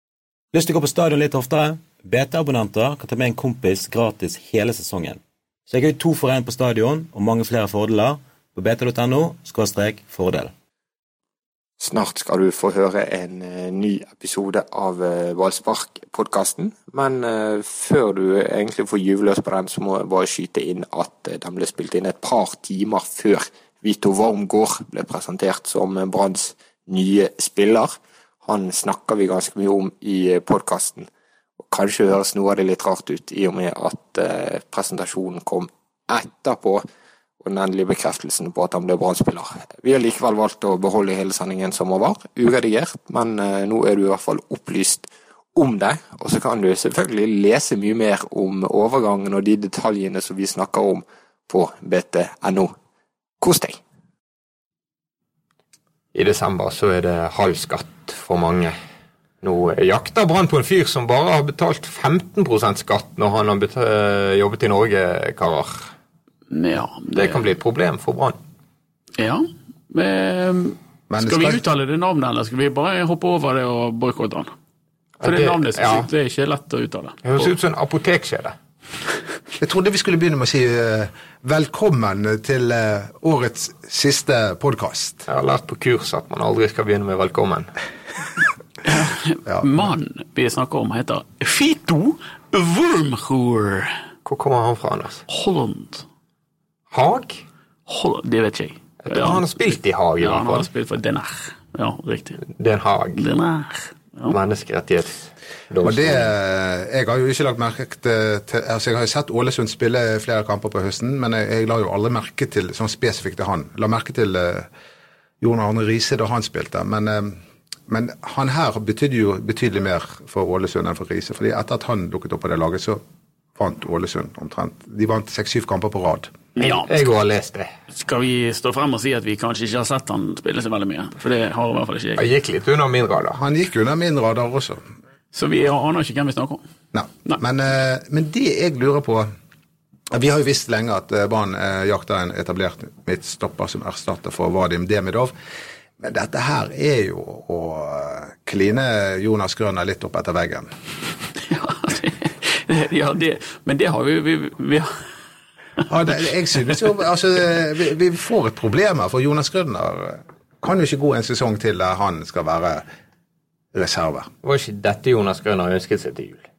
Lyst til å gå på stadion litt oftere? BT-abonnenter kan ta med en kompis gratis hele sesongen. Sjekk ut to for én på stadion og mange flere fordeler på bt.no fordel. Snart skal du få høre en eh, ny episode av eh, Ballspark-podkasten. Men eh, før du egentlig får gyve løs på den, så må jeg bare skyte inn at eh, den ble spilt inn et par timer før Vito Wormgård ble presentert som eh, Branns nye spiller. Han snakker vi ganske mye om i eh, podkasten. Og Kanskje høres noe av det litt rart ut, i og med at eh, presentasjonen kom etterpå og den endelige bekreftelsen på at han ble Brann-spiller. Vi har likevel valgt å beholde hele sendingen som den var, uredigert, men eh, nå er du i hvert fall opplyst om det. Og så kan du selvfølgelig lese mye mer om overgangen og de detaljene som vi snakker om på bt.no. Kos deg! I desember så er det halv skatt for mange. Nå jakter Brann på en fyr som bare har betalt 15 skatt når han har bet- eh, jobbet i Norge, karer. Ja, Det kan bli et problem for Brann. Ja. ehm, Men skal vi skal- uttale det navnet, eller skal vi bare hoppe over det og boikotte han? For det, Det- navnet som ja. sitter, det er ikke lett å uttale. Det høres ut som en apotekkjede. Jeg trodde vi skulle begynne med å si eh, velkommen til eh, årets siste podkast. Jeg har lært på kurs at man aldri skal begynne med 'velkommen'. Mannen vi snakker om, heter Fito Wormhoor Hvor kommer han fra, Anders? Holland. Haag? Holland. Det vet ikke jeg. Jeg tror han har spilt i Haag, i Ja, han hvert har fall. spilt for DNR. Ja, riktig. Den Haag. DNR. Ja. Og det, Menneskerettighetsdomstol. eh, Jeg har jo ikke lagt merke til til- altså Jeg har jo sett Ålesund spille flere kamper på høsten, men jeg, jeg la jo aldri merke til sånn spesifikt til han. La merke til eh, Jon Arne Riise da han spilte, men, eh, men han her betydde jo betydelig mer for Ålesund enn for Riise. fordi etter at han dukket opp på det laget, så vant Ålesund omtrent. De vant seks-syv kamper på rad. Ja, Jeg har lest det. skal vi stå frem og si at vi kanskje ikke har sett han spille så veldig mye? For det har i hvert fall ikke Jeg jeg. gikk litt under min radar. Han gikk jo under min radar også. Så vi aner ikke hvem vi snakker om. Nei. Nei. Men, eh, men det jeg lurer på Vi har jo visst lenge at eh, Brann eh, jakter en etablert midtstopper som erstatter for Vadim Demidov. Men dette her er jo å eh, kline Jonas Grønner litt opp etter veggen. Ja, det, ja det, men det har vi, vi, vi har- Ja, det, jeg synes jo, altså, eh, vi, vi får et problem her, for Jonas Grønner eh, kan jo ikke gå en sesong til der han skal være reserve. Det var ikke dette Jonas Grønner ønsket seg til jul.